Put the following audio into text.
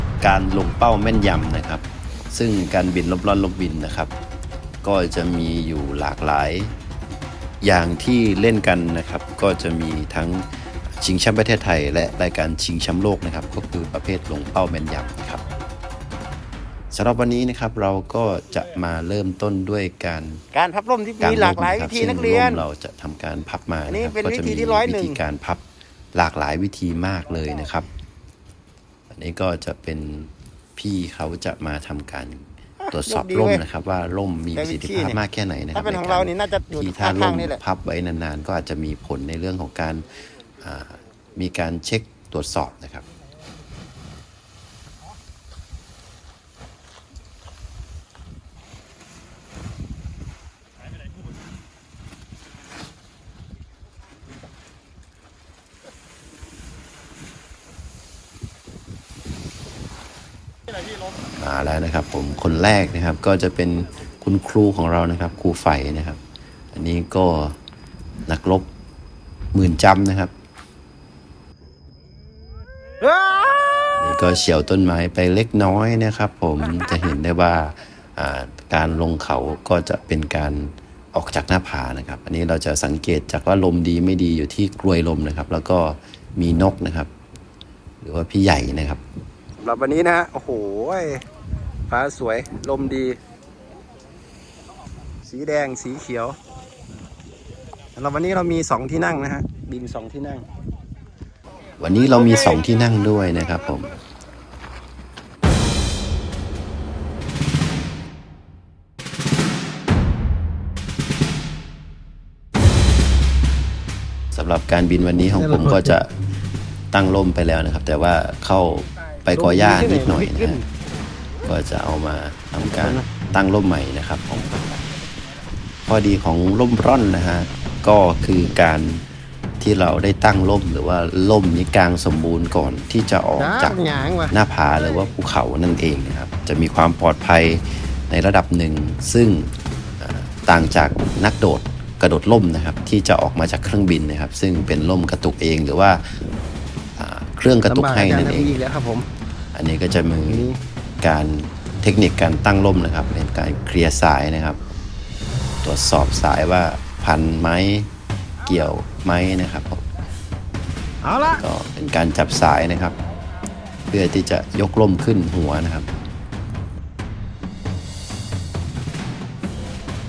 การลงเป้าแม่นยำนะครับ ซึ่งการบินล่มล่อนล่มบินนะครับ ก็จะมีอยู่หลากหลายอย่างที่เล่นกันนะครับ ก็จะมีทั้งชิงแชมป์ประเทศไทย และรายการชิงแชมป์โลกนะครับ ก็คือประเภทลงเป้าแม่นยำนะครับ สำหรับวันนี้นะครับเราก็จะมาเริ่มต้นด้วยการการพับร่มที่กางมีหลากหลายร่วิมะคบธีซึ่งนักเรียนมเราจะทำการพับมาอันนี้นะครับเป็นก็จะวิธีมีที่ร้อยหนึ่วิงธีการพับหลากหลายวิธีมากเลยนะครับ อันนี้ก็จะเป็นพี่เขาจะมาทำการตรวจสอบร่มนะครับ ว่าร่มมีประสิทธิภาพมากแค่ไหนนะครัถ้าบเป็นของใกเรานี่น่าจะอยู่ที่ถ้าข้างร่มๆนี่แหละพับไว้นานๆ ก็อาจจะมีผลในเรื่องของการอ่ามีการเช็คตรวจสอบนะครับ มาแล้วนะครับผมคนแรกนะครับก็จะเป็นคุณครูของเรานะครับครูไฝนะครับ อันนี้ก็นักรบหมื่นจำนะครับนี่ก็เฉียวต้นไม้ไปเล็กน้อยนะครับ ผมจะเห็นได้ว่าการลงเขาก็จะเป็นการออกจากหน้าผานะครับ อันนี้เราจะสังเกตจากว่าลมดีไม่ดีอยู่ที่กลวยลมนะครับ แล้วก็มีนกนะครับ หรือว่าพี่ใหญ่นะครับ หรับวันนี้นะฮะ โอ้โหฟ้าสวย ลมดี สีแดงสีเขียวสำหรับวันนี้เรามีสองที่นั่งนะฮะ บินสองที่นั่ง วันนี้เรามีสองที่นั่งด้วยนะครับผมสำหรับการบินวันนี้ของผมก็จะตั้งร่มไปแล้วนะครับ แต่ว่าเข้า ไปกอหญ้านิดหน่อยนะฮะก็จะเอามาทำการตั้งร่มใหม่นะครับข้อดีของร่มร่อนนะฮะก็คือการที่เราได้ตั้งร่มหรือว่าร่มนี้กลางสมบูรณ์ก่อนที่จะออกจากหยางว่ะหน้าผาหรือว่าภูเขานั่นเองนะครับ จะมีความปลอดภัยในระดับหนึ่ง ซึ่งเอ่อต่างจากนักโดดกระโดดล่มนะครับ ที่จะออกมาจากเครื่องบินนะครับ ซึ่งเป็นล่มกระตุกเองหรือว่าอ่า เครื่องกระตุกให้นั่นเองอีกแล้วครับผมอันนี้ก็จะมีทีนี้การเทคนิคการตั้งล่มนะครับเป็นการเคลียร์สายนะครับ ตรวจสอบสายว่าพันไหมเกี่ยวไหมนะครับผมเอาละก็เป็นการจับสายนะครับ เพื่อที่จะยกล่มขึ้นหัวนะครับ